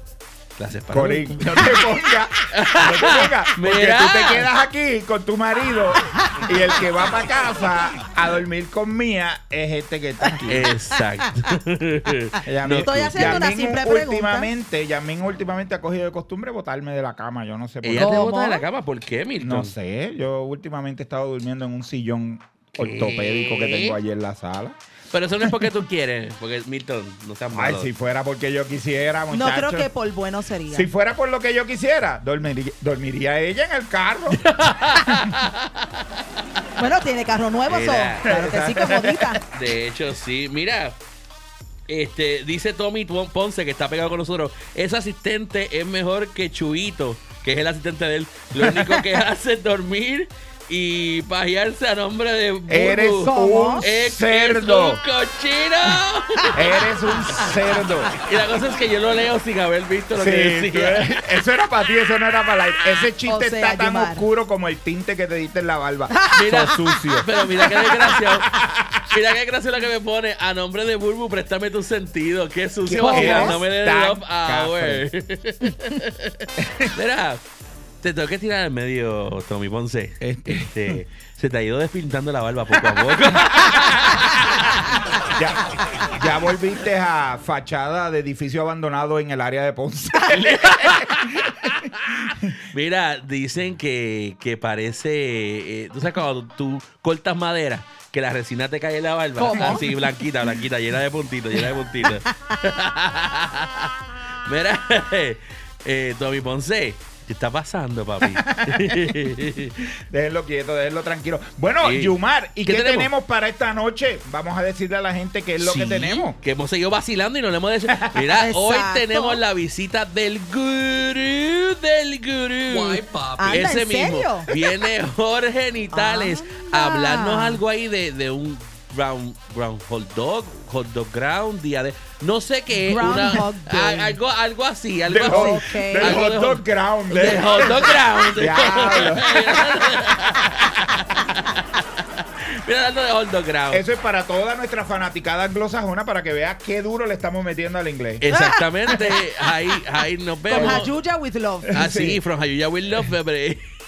clases para Corín, no te pongas, no te pongas, porque Mira. tú te quedas aquí con tu marido y el que va para casa a dormir con mía es este que está aquí. Exacto. Yamin- No, Estoy haciendo una Yamin simple pregunta. últimamente, Yamin últimamente ha cogido de costumbre botarme de la cama, yo no sé por Ella qué. te ¿Cómo? bota de la cama, ¿por qué, Milton? No sé, yo últimamente he estado durmiendo en un sillón ¿Qué? ortopédico que tengo allí en la sala. Pero eso no es porque tú quieres, porque Milton, no seas Ay, malo. si fuera porque yo quisiera, No creo muchachos. que por bueno sería. Si fuera por lo que yo quisiera, dormiría, dormiría ella en el carro. Bueno, tiene carro nuevo, so. Mira. Claro que sí, comodita. De hecho, sí. Mira, Este, dice Tommy Tuon- Ponce, que está pegado con nosotros, ese asistente es mejor que Chuito, que es el asistente de él. Lo único que hace es dormir y pajearse a nombre de Burbu. Eres ¿Cómo? un Es- cerdo. es un cochino. Eres un cerdo. y la cosa es que yo lo leo sin haber visto lo Sí, que tú decía. eres- eso era para ti, eso no era para la. Ese chiste O sea, está tan Yomar. oscuro como el tinte que te diste en la barba. Mira, Sos sucio. Pero mira qué desgraciado. Mira qué desgraciado lo que me pone. A nombre de Burbu, préstame tu sentido. Qué sucio ¿Cómo? vacilándome de Tan Love Hour. mira, te tengo que tirar al medio, Tommy Ponce. Este, se te ha ido despintando la barba poco a poco. Ya, ya volviste a fachada de edificio abandonado en el área de Ponce. mira, dicen que, que parece. eh, tú sabes, cuando tú cortas madera. Que la resina te cae en la barba. ¿Cómo? Así, blanquita, blanquita, llena de puntitos, llena de puntitos. Mira, eh, Tommy Ponce, ¿qué está pasando, papi? Déjenlo quieto, déjenlo tranquilo. Bueno, Sí. Yumar, ¿y ¿Qué qué, tenemos? tenemos? para esta noche? Vamos a decirle a la gente qué es lo que Sí, tenemos. Que hemos seguido vacilando y no le hemos dicho. Mira, Exacto. hoy tenemos la visita del gurú, del gurú. Guay, papi. Anda, Ese ¿en mismo. serio? Viene Jorge Nitales Anda. a hablarnos Ah. algo ahí de, de un ground, ground hot dog, hot dog ground, día de. No sé qué es. Groundhog a- Day. algo, algo así, algo Del así. hot, Ok. del Algo hot de dog hot- ground. De del- hot dog ground. Diablo. Mira, hablando de hot dog ground. Eso es para toda nuestra fanaticada anglosajona para que vea qué duro le estamos metiendo al inglés. Exactamente. ahí, ahí nos Con vemos. Hayuya with love. Ah, sí, from Hayuya Will Love, baby.